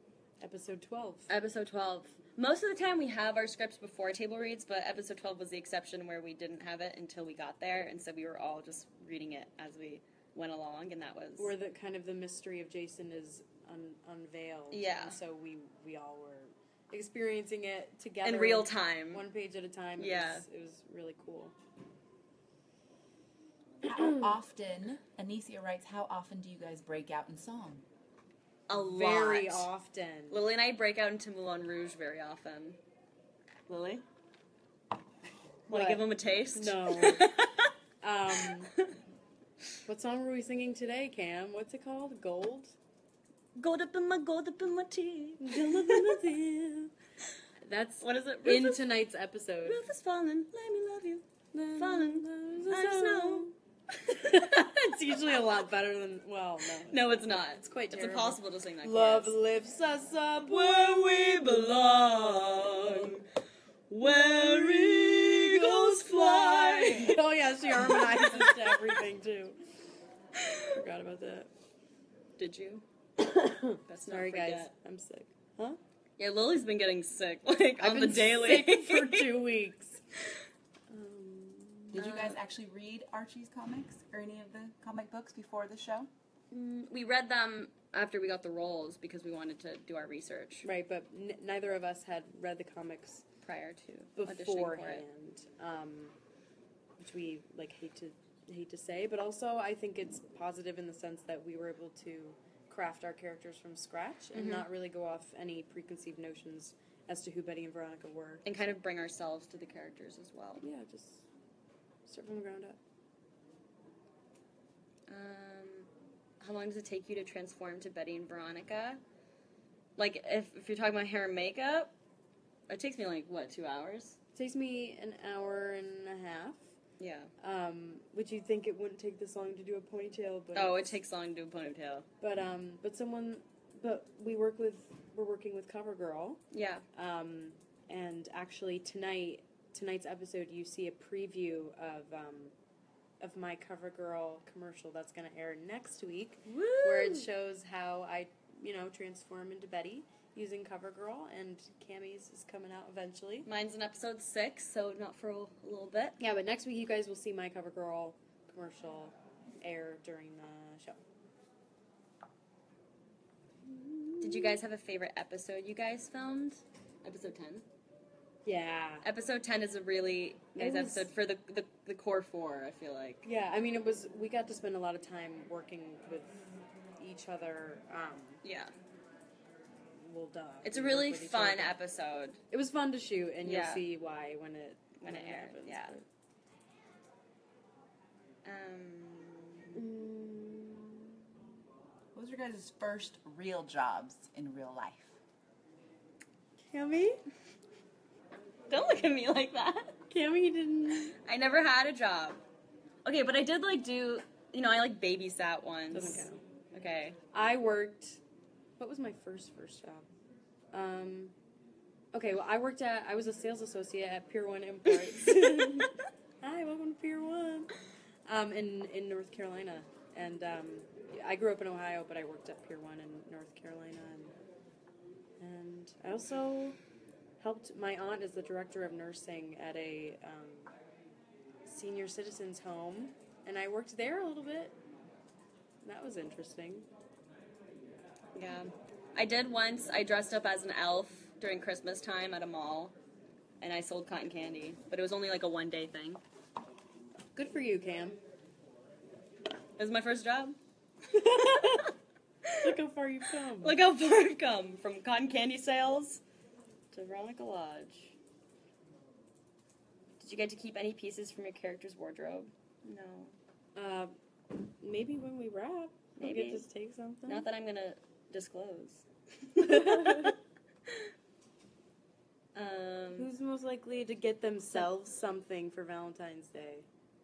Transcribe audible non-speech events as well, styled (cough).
Episode twelve. Episode 12. Most of the time we have our scripts before table reads, but episode 12 was the exception where we didn't have it until we got there, and so we were all just reading it as we went along, and that was. where the kind of the mystery of Jason is un- unveiled. Yeah. And so we we all were experiencing it together in real time. one page at a time. It Yeah. was, it was really cool. How often, Anicia writes, how often do you guys break out in song? A lot. Very often. Lili and I break out into Moulin Rouge very often. Lili? Want to give them a taste? No. (laughs) Um, what song were we singing today, Cam? What's it called? Gold. gold up in my gold up in my tea. (laughs) That's What is it? in is, tonight's episode. roof is falling. Let me love you. Falling. I I know. A lot better than well, no. No, it's not. It's quite It's impossible to sing that. Love chorus. lifts us up where we belong, where eagles fly. (laughs) oh yeah, she harmonizes to everything too. Forgot about that. Did you? (coughs) Not Sorry guys. I'm sick. Huh? Yeah, Lili's been getting sick, like I've on the daily for two (laughs) weeks. Did you Uh, guys actually read Archie's comics or any of the comic books before the show? Mm, we read them after we got the roles because we wanted to do our research right, but n- neither of us had read the comics prior to beforehand, um, which we like hate to hate to say, but also I think it's positive in the sense that we were able to craft our characters from scratch and Mhm. not really go off any preconceived notions as to who Betty and Veronica were. and kind of bring ourselves to the characters as well. Yeah, just start from the ground up. Um, how long does it take you to transform to Betty and Veronica? Like, if, if you're talking about hair and makeup, it takes me like, what, two hours? It takes me an hour and a half. Yeah. Um, would you think it wouldn't take this long to do a ponytail? But Oh, it takes long to do a ponytail. But um, but someone, but we work with we're working with CoverGirl. Yeah. Um, and actually tonight tonight's episode you see a preview of um, of my CoverGirl commercial that's going to air next week, Woo! where it shows how I you know transform into Betty using CoverGirl, and Cammy's is coming out eventually. Mine's in episode six, so not for a little bit. Yeah, but next week you guys will see my CoverGirl commercial air during the show. Did you guys have a favorite episode you guys filmed? Episode 10? Yeah. Episode 10 is a really nice It was- episode for the, the, the core four, I feel like. Yeah, I mean, it was, we got to spend a lot of time working with each other. Um, Yeah. well, duh. It's a really fun other. episode. It was fun to shoot, and Yeah. you'll see why when it When it aired, happens, yeah. but- Um, What was your guys' first real jobs in real life? Cammy, don't look at me like that. Cammy didn't. I never had a job. Okay, but I did like do, you know, I like babysat once. Doesn't count. Okay. I worked. What was my first first job? Um. Okay, well, I worked at. I was a sales associate at Pier One Imports. (laughs) Hi, welcome to Pier One. Um, in in North Carolina, and um, I grew up in Ohio, but I worked at Pier One in North Carolina, and and I also helped. My aunt is the director of nursing at a um, senior citizens home, and I worked there a little bit. That was interesting. Yeah. I did once, I dressed up as an elf during Christmas time at a mall, and I sold cotton candy, but it was only like a one day thing. Good for you, Cam. It was my first job. (laughs) Look how far you've come. (laughs) Look how far I've come from cotton candy sales to Veronica Lodge. Did you get to keep any pieces from your character's wardrobe? No. Uh, maybe when we wrap, we Maybe. could just take something. Not that I'm gonna disclose. (laughs) um, Who's most likely to get themselves something for Valentine's Day?